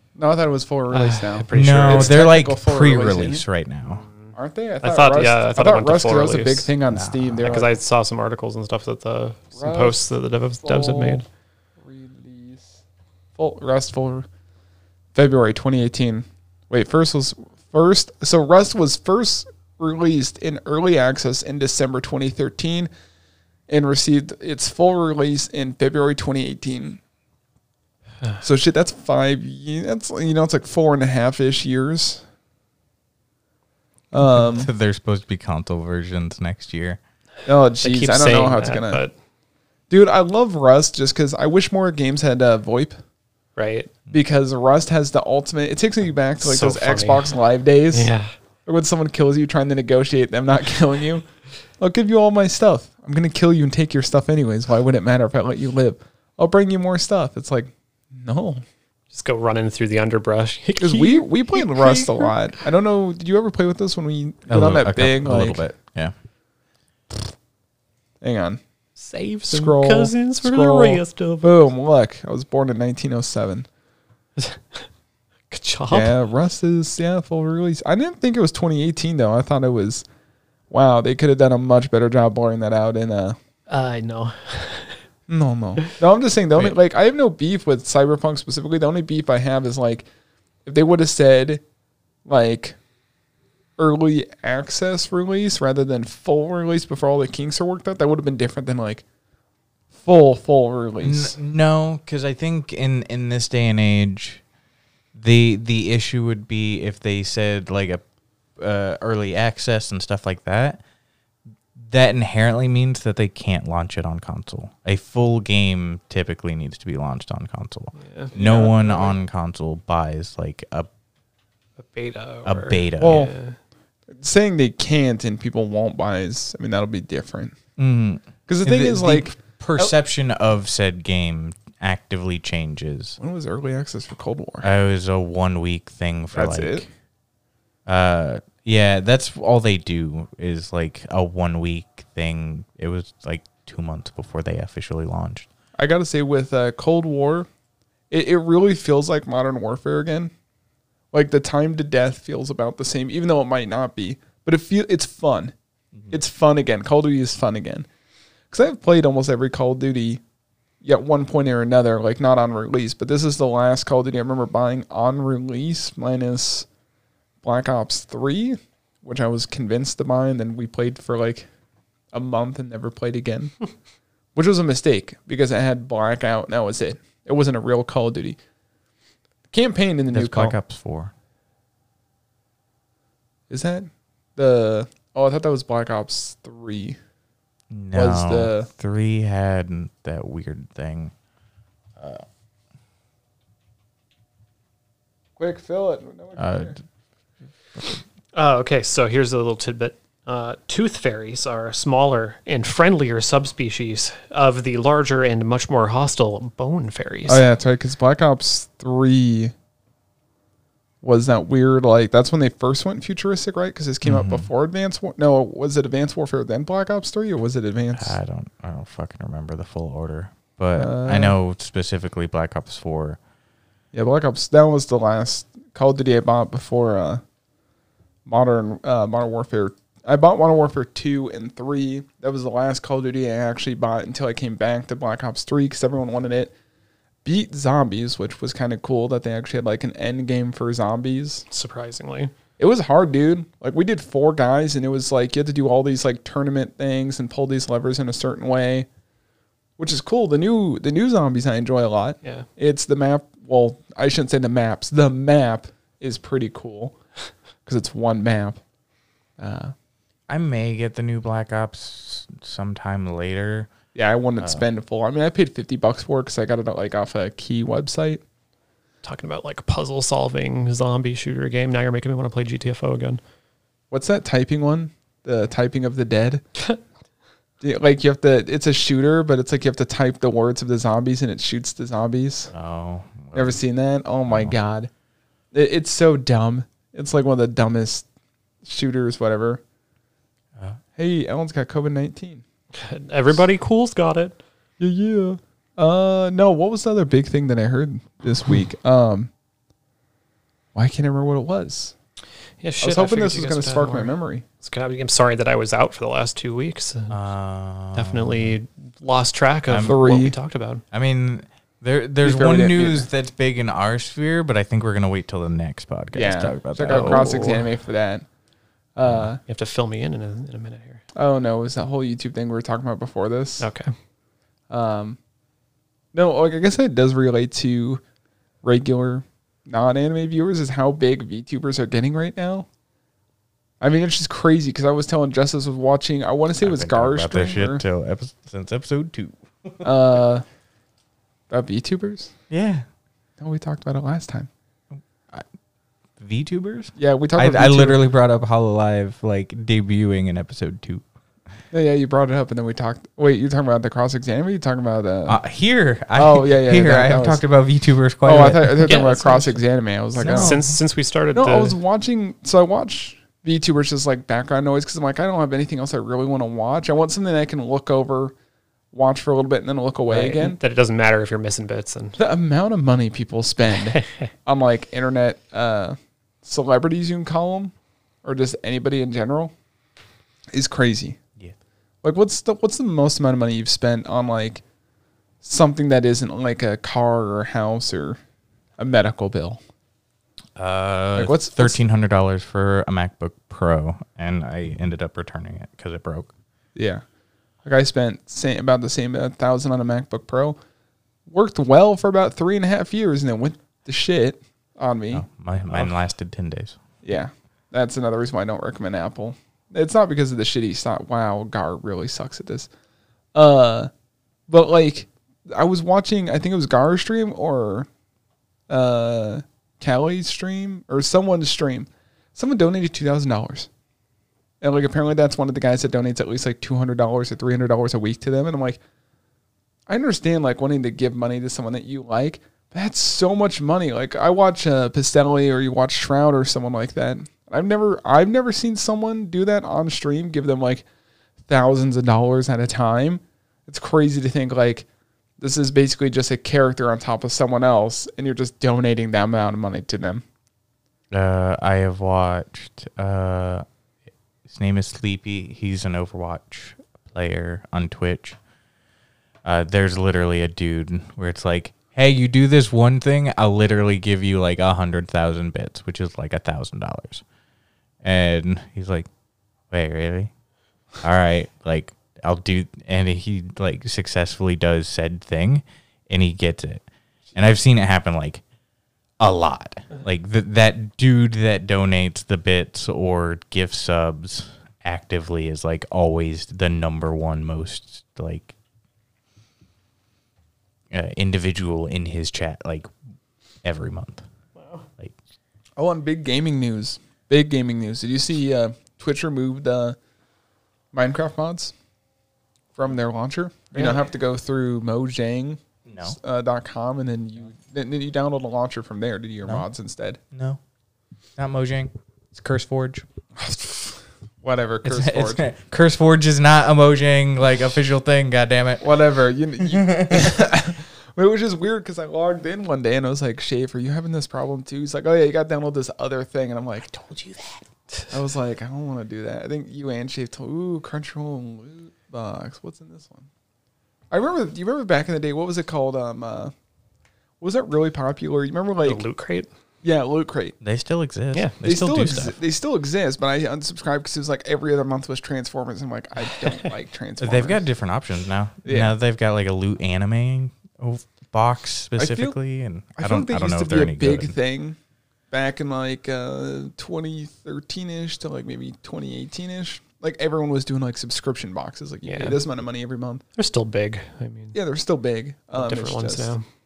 No, I thought it was full release now. Pretty sure no, it's they're like technical full release, pre isn't release right now. Aren't they? I thought- Rust, yeah, I I thought it thought went to Rust full was a big release. thing on Steam. They were because like, I saw some articles and stuff that the some Rust posts that the devs, devs had made. full release. Full Rust full February 2018. Wait, first was first. So Rust was first released in early access in December 2013 and received its full release in February 2018. so shit, that's five. ye- That's you know, it's like four and a half ish years. Um. There's supposed to be console versions next year. Oh They jeez, keep I don't know saying how it's that, gonna. But, Dude, I love Rust just because I wish more games had uh, VoIP. right? because Rust has the ultimate. It takes me back to like So those funny. Xbox Live days, Yeah. or when someone kills you trying to negotiate them not killing you. I'll give you all my stuff. I'm gonna kill you and take your stuff anyways. Why would it matter if I let you live? I'll bring you more stuff. It's like, no, Just go running through the underbrush. because we we played Rust a lot. I don't know. Did you ever play with us when we A got little- on that a cou- big? a like, little bit. Yeah. Hang on. save some Scroll. cousins for scroll. the rest of us. Boom. Look, I was born in 1907. Ka-chop. Yeah, Rust is yeah full release. I didn't think it was 2018 though. I thought it was. Wow, they could have done a much better job blurring that out in a. I know. No, no, no. I'm just saying the only Wait. like I have no beef with Cyberpunk specifically. The only beef I have is like if they would have said like early access release rather than full release before all the kinks are worked out, that would have been different than like full full release. N- no, because I think in in this day and age, the the issue would be if they said like a uh, early access and stuff like that. That inherently means that they can't launch it on console. A full game typically needs to be launched on console. No one on console buys like a A beta. a or- beta. Well, saying they can't and people won't buy is I mean that'll be different. Because the thing Mm. The- is the like. perception of said game actively changes. When was early access for Cold War? It was a one week thing for That's like it. Uh, yeah, that's all they do is like a one week thing. It was like two months before they officially launched. I gotta say, with uh, Cold War, it, it really feels like Modern Warfare again. Like the time to death feels about the same, even though it might not be. But it feel it's fun. It's fun again. Call of Duty is fun again. Because I've played almost every Call of Duty at one point or another, like not on release, but this is the last Call of Duty I remember buying on release, minus Black Ops 3, which I was convinced to buy, and then we played for like a month and never played again, which was a mistake because it had Blackout, and that was it. It wasn't a real Call of Duty. Campaign in the That's new Call Black Ops Four. Is that the. Oh, I thought that was Black Ops 3. No, the- three had that weird thing. Quick, fill it. No one can Uh, hear. Oh, okay. So here's a little tidbit. Uh, tooth fairies are smaller and friendlier subspecies of the larger and much more hostile bone fairies. Oh yeah, that's right. Because Black Ops Three was that weird like that's when they first went futuristic, right? Because this came out before Advanced War. No, was it Advanced Warfare then Black Ops Three, or was it Advanced? I don't I don't fucking remember the full order, but Uh, I know specifically Black Ops 4. yeah, Black Ops. That was the last Call of Duty I bought before uh, Modern uh, Modern Warfare. I bought Modern Warfare two and three. That was the last Call of Duty I actually bought until I came back to Black Ops three because everyone wanted it. Beat zombies, which was kind of cool that they actually had like an end game for zombies. surprisingly. It was hard, dude. Like we did four guys, and it was like you had to do all these like tournament things and pull these levers in a certain way, which is cool. The new the new zombies I enjoy a lot. Yeah. it's the map. Well, I shouldn't say the maps. The map is pretty cool because it's one map. I may get the new Black Ops sometime later. Yeah, I wouldn't spend full. I mean, I paid fifty bucks for it because I got it like off a key website. Talking about like puzzle solving zombie shooter game. Now you're making me want to play GTFO again. What's that typing one? The typing of the dead. Yeah, like you have to. It's a shooter, but it's like you have to type the words of the zombies, and it shoots the zombies. Oh, Never seen that? Oh my god. It, it's so dumb. It's like one of the dumbest shooters, whatever. hey, Ellen's got COVID 19. Everybody cool's got it. Yeah, yeah. Uh, no, what was the other big thing that I heard this week? Um, why can't I remember what it was? Yeah, shit. I was hoping figured this you was going guys to would have spark more. my memory. It's gonna be- I'm sorry that I was out for the last two weeks. uh, Definitely lost track of what Three. we talked about. I mean, there there's Be fair, we one didn't news that's big in our sphere, but I think we're gonna wait till the next podcast Yeah, to talk about check that. Oh, out Cross Examine for that. Uh, You have to fill me in in a, in a minute here. oh no, it was that whole YouTube thing we were talking about before this. Okay. Um, no, like I guess that does relate to regular non-anime viewers is how big VTubers are getting right now. I mean, it's just crazy because I was telling Justice was watching. I want to say it was I've been talking Gar about this streamer shit till epi- since episode two. uh, about VTubers. Yeah, No, we talked about it last time. VTubers. Yeah, we talked. I, about I VTuber. literally brought up Hololive like debuting in episode two. Yeah, yeah, you brought it up, and then we talked. Wait, you're talking about the cross exam? Or you talking about? Uh, Uh, here, I, Oh, yeah, yeah, Here, that- I that have was- talked about VTubers quite oh, a I bit. thought, I thought you were Yeah, talking about that's- cross exam. I was like, No. oh. Since since we started No, the I was watching. So I watch VTubers just like background noise because I'm like, I don't have anything else I really want to watch. I want something I can look over, watch for a little bit, and then look away Right, again. that it doesn't matter if you're missing bits and The amount of money people spend on like internet uh, celebrities, you can call them, or just anybody in general, is crazy. Yeah. Like, what's the what's the most amount of money you've spent on like something that isn't like a car or a house or a medical bill? Uh, Like, what's- what's- thirteen hundred dollars for a MacBook Pro, and I ended up returning it because it broke. Yeah. Like I spent same, about the same uh, thousand on a MacBook Pro. Worked well for about three and a half years and then went to shit on me. Oh, my, mine lasted ten days. Yeah. That's another reason why I don't recommend Apple. It's not because of the shitty stock. Wow, Gar really sucks at this. Uh but like I was watching I think it was Gar's stream or uh Callie's stream or someone's stream. Someone donated two thousand dollars. And like apparently that's one of the guys that donates at least like two hundred dollars or three hundred dollars a week to them. And I'm like, I understand like wanting to give money to someone that you like. but That's so much money. Like I watch uh, Pistelli or you watch Shroud or someone like that. I've never I've never seen someone do that on stream. Give them like thousands of dollars at a time. It's crazy to think like this is basically just a character on top of someone else, and you're just donating that amount of money to them. Uh, I have watched. Uh, his name is Sleepy. He's an Overwatch player on Twitch. Uh, there's literally a dude where it's like, "Hey, you do this one thing, I'll literally give you like a hundred thousand bits, which is like a thousand dollars." And he's like, "Wait, really? All right, like I'll do." And he like successfully does said thing, and he gets it. And I've seen it happen like a lot. Like th- that dude that donates the bits or gift subs actively is like always the number one most like uh, individual in his chat like every month. Like Oh, on big gaming news. Big gaming news. Did you see uh, Twitch removed uh, Minecraft mods from their launcher? You don't have to go through Mojang no, uh, dot com and then you then, then you download a launcher from there to do your mods instead. no. Not Mojang. It's Curse Forge. Whatever, curse It's- forge. it's- Curse Forge is not a Mojang like official thing. God damn it. Whatever. You, you, it was just weird because I logged in one day and I was like, Shave, are you having this problem too? He's like, Oh yeah, you got to download this other thing, and I'm like, I told you that. I was like, I don't want to do that. I think you and Shave told. Ooh, Crunchyroll and Loot Box. What's in this one? I remember. Do you remember back in the day? What was it called? Um, uh, was that really popular? You remember The like loot crate. yeah, Loot Crate. They still exist. Yeah, they, still, do exi- stuff. They still exist, but I unsubscribed because it was like every other month was Transformers. I'm like, I don't like Transformers. They've got different options now. Yeah. Now they've got like a loot anime o- box feel- specifically, and I, I, feel don't like they I don't used know to if they're be any a big good. thing back in like uh, 2013ish to like maybe 2018ish. Like everyone was doing like subscription boxes, like you Yeah. pay this amount of money every month. They're still big. I mean, Yeah, they're still big. Um, different it's ones just- now.